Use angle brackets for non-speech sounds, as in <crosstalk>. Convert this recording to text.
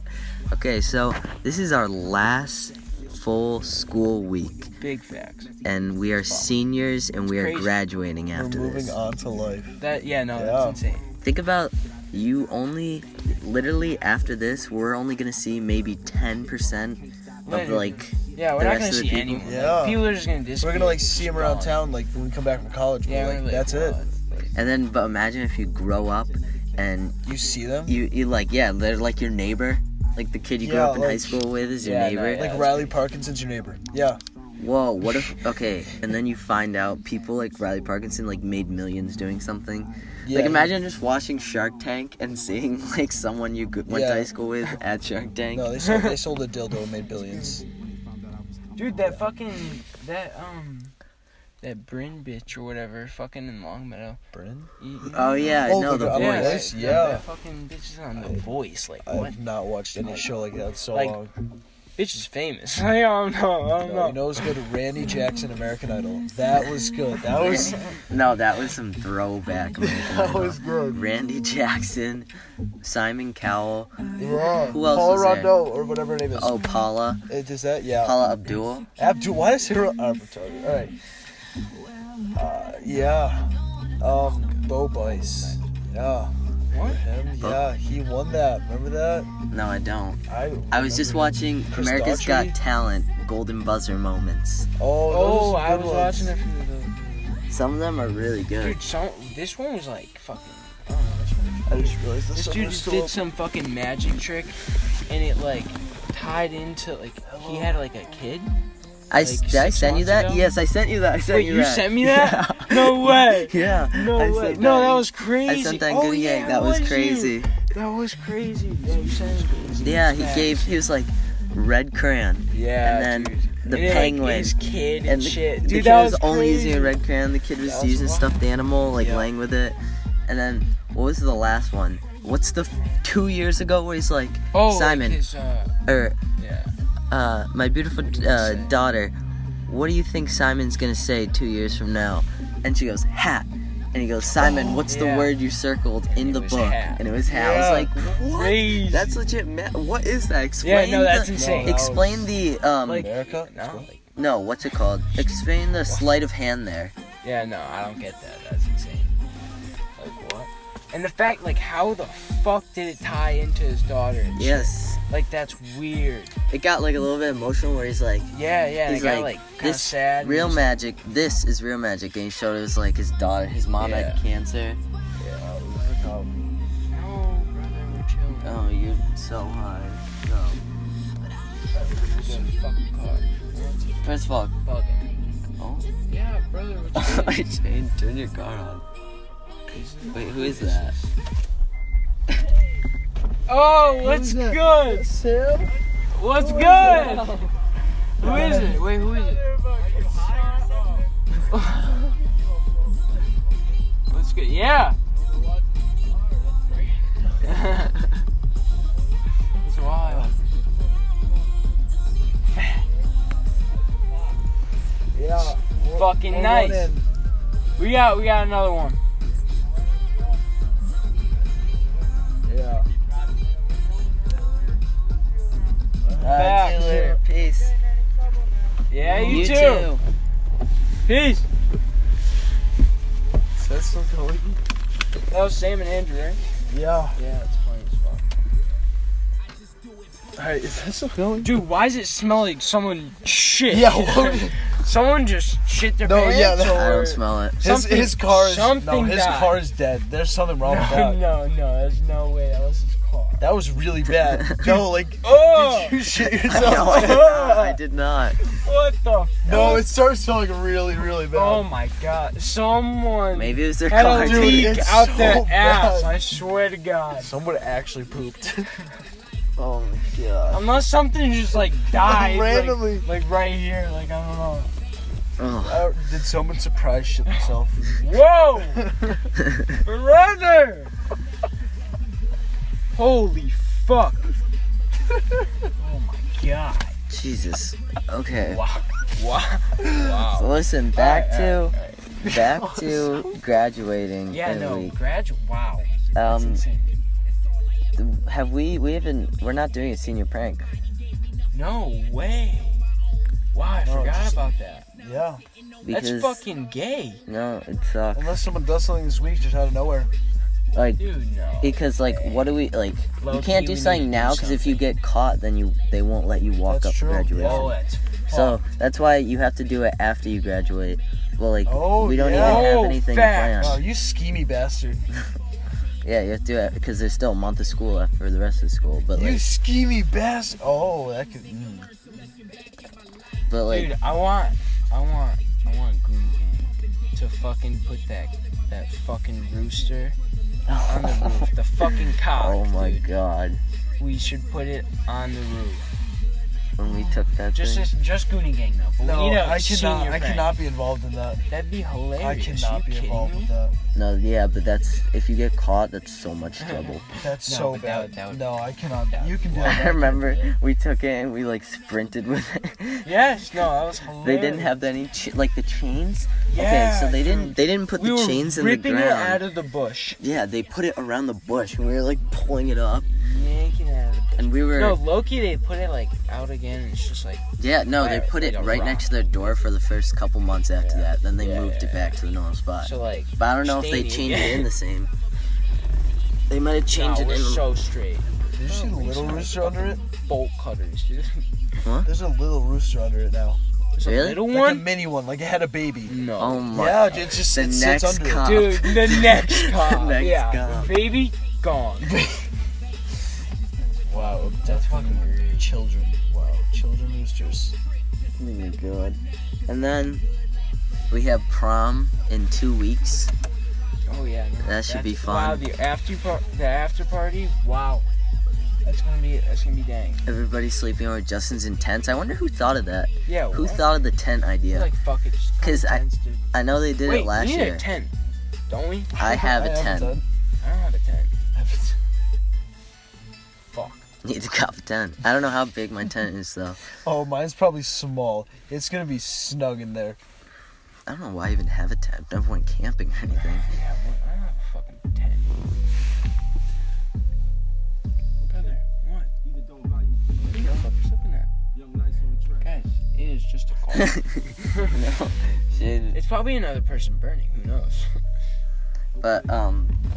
Okay, so this is our last full school week, Big facts. and we are seniors and we are Crazy. graduating after We're moving this. on to life. That yeah, no, Yeah. that's insane. Think about you only, literally after this, we're only gonna see maybe 10% of Literally. like. Yeah, we're The not rest gonna of the see people- anyone. Yeah. Like, people are just gonna disappear. We're gonna like see him around Gone. town, like when we come back from college. Yeah, Yeah, we're like, like, that's it. "Oh, And then, but imagine if you grow up and You see them, you, you like, yeah, they're like your neighbor. Like the kid you grew Yeah, up in high like- school with is your Yeah, no, neighbor. yeah. like Riley Parkinson's your neighbor. Yeah, Whoa, what if okay, and then you find out people like Riley Parkinson like made millions doing something. yeah. Like imagine just watching Shark Tank and seeing <laughs> like someone you g- went to Yeah. high school with at Shark Tank. No, they sold, they <laughs> sold a dildo and made billions. Dude, that fucking that um that Bryn bitch or whatever, fucking in Longmeadow. Brennan, You- you- oh yeah, Oh, no, the the- oh, yeah, voice. Voice, that- yeah. That fucking bitch is on the Voice. Like what? I've not watched any show like that in so Like, long. Bitch is famous. <laughs> I don't know. I No, don't you know. know what's good? Randy Jackson, American Idol. That was good. That was No, that was some throwback. American that Idol. was good. Randy Jackson, Simon Cowell, Yeah. Who else Paula was there? Rondo or whatever her name is. oh Paula, It is that. Yeah. Paula Abdul. Abdul, why is her I'm retarded. All right. Uh, yeah. Um, Bo Bice. Yeah. What? Him? Yeah, he won that. Remember that? No, I don't. I. I was just remember- watching Chris America's Daughtry? Got Talent Golden Buzzer moments. Oh, Oh, those are I good was ones. watching it from the Some of them are really good. dude. Some this one was like fucking. I Oh, don't know. This one I just realized this. This dude just did some fucking magic trick, and it like tied into like he had like a kid. I like, did I six send you months that? ago? Yes, I sent you that. I sent Wait, you, you that. <laughs> sent me that? No way. Yeah. yeah. No I way. sent No, that was crazy. I sent that oh, Goody yeah, Egg. it That was you. crazy. That was crazy. Yeah, you sent it crazy. Yeah, he Facts. gave. He was like red crayon, Yeah. and then dude. the And then, like, penguin, his kid and, and the, shit. the Dude, kid that was, only using a crazy. red crayon. The kid was, That was using wild. stuffed animal, like Yeah. laying with it. And then what was the last one? What's the f- two years ago where he's like, Oh, like Simon. his, uh, or yeah. uh, my beautiful did he uh, say? daughter, what do you think Simon's gonna say two years from now? And she goes, hat. And he goes, Simon, what's yeah. the word you circled in it the was book? hat. And it was hat. Yeah. I was like, what? Crazy. That's legit. Ma- what is that? Yeah, Explain. no, that's the- insane. No, that Explain the um. Like- America. No. like, no, what's it called? Explain the sleight of hand there. Yeah, no, I don't get that. That's insane. Like what? And the fact, like, how the fuck did it tie into his daughter? and shit? Yes. Like that's weird. It got like a little bit emotional where he's like, Yeah, yeah. he's they got, like, like, kind of this sad. and real just- magic. This is real magic. And he showed it was like his daughter. His mom had Yeah. cancer. Yeah, look oh, how- No, brother, we're chilling. Oh, you're so high. No. We're good. Fucking car. First of all, Fucking. oh. <laughs> Yeah, brother, we're chilling. Shane, turn your car on. Wait, who is that? <laughs> oh, what's good? Sam? What's good? Who is it? Wait, who is it? <laughs> What's good? Yeah. it's wild. Yeah. we're- Fucking we're nice. running. We got we got another one. Yeah. Back. see you later. Peace. Yeah, you, too. Peace. Is that still going? That was Sam and Andrew, right? Yeah. Yeah, it's funny as fuck. Alright, is that still going? Dude, why does it smell like someone shit? Yeah, what- <laughs> someone just shit their No, pants. yeah, that- I or- don't smell it. <laughs> His, Something- his car is no. something His died. car is dead. There's something wrong <laughs> with No, that. no, no, there's no way that was his car. That was really bad. no, like Oh, did you shit No, yourself? I did not. I did <laughs> not. what the? F- no, it starts smelling really, really bad. oh my god! Someone Maybe it was their had car. a Dude, leak it's out so their ass. bad. I swear to God. Someone actually pooped. <laughs> Oh my god. Unless something just like died like- Randomly. like, right here, like I don't know. Oh. Uh, did someone surprise shit themselves? <laughs> Whoa, brother! Holy fuck! oh my god! Jesus. Okay. Wow! Wow! Wow! <laughs> So listen, back to Alright, alright, <laughs> alright. <laughs> back to graduating Oh, Yeah, in a no, week. graduate. Wow. That's Um, insane. have we? We haven't. We're not doing a senior prank. No way. Wow, I No, forgot just- about that. Yeah. Oh, Because, That's fucking gay. No, it sucks. Unless someone does something this week just out of nowhere. Like Dude, no. because like what do we like? you Low-key, can't do we need something to do now because if you get caught, then you they won't let you walk That's up to true. graduation. oh, that's So fucked. that's why you have to do it after you graduate. Well, like Oh, we don't yeah. even have Oh, anything facts. Oh, Oh, planned. you schemy bastard. Yeah, you have to do it because there's still a month of school after the rest of school. But You like, schemy bastard. Oh, that could. Mm. but like, Dude, I want, I want, I want Goon Gang to fucking put that that fucking <laughs> rooster on the roof. The fucking cock. oh my dude. god, We should put it on the roof. when we took that Just thing, just, just Goonie Gang though. But No, we need a I cannot. senior I prank. cannot be involved in that. That'd be hilarious. I You cannot be kidding involved me? with that. no, yeah, but that's if you get caught, that's so <laughs> much trouble. That's No, so but that bad. would- that would- no, I cannot. that would you can <laughs> do I that. remember we took it and we like sprinted with it. <laughs> Yes, no, that was hilarious. They didn't have any ch- like the chains. okay, Yeah, so they dude. didn't they didn't put we the were chains in the ripping ground. it out of the bush, yeah, they put it around the bush and we were like pulling it up yanking it out of the bush. and we were No, Loki, they put it like out again, and it's just like, yeah no they right, put it like a right rock. next to their door for the first couple months after Yeah. that. Then they Yeah, moved yeah, it back to the normal spot. so like. but I don't know if they Stadium, changed yeah. it in the <laughs> same. They might have changed no, it we're in. so straight. Did you see the Oh, little we rooster under it? Bolt cutters, dude. <laughs> There's a little rooster under it now. There's a Really? little Like a one. Mm. mini one. Like it had a baby. no. oh my. yeah, dude, it just The it sits next under cop. Dude, the <laughs> next cop. Next yeah. cop. Baby gone. it. Wow, That's that's fucking fucking weird. Children. Wow, children roosters. Oh my god. And then we have prom in two weeks. Oh yeah. no, That should be that's- fun. Wow, the after par- the after party. Wow. That's gonna be that's gonna be dang. Everybody's sleeping over Justin's in tents. I wonder who thought of that. Yeah. Who what? thought of the tent idea? Like fuck it. just Cause I- tents, dude. I know they did Wait, it last we need year. a tent, don't we? I have a <laughs> I tent. done- I don't have a tent. I haven't- Fuck. <laughs> Need to cop a tent. I don't know how big my tent is though. Oh, mine's probably small. It's gonna be snug in there. I don't know why I even have a tent. I've never went camping or anything. <laughs> Yeah. What? I don't have a fucking tent. Oh, Brother, what? What the fuck you looking at? Guys, it is just a call. <laughs> no. Shit. It's probably another person burning. Who knows? But um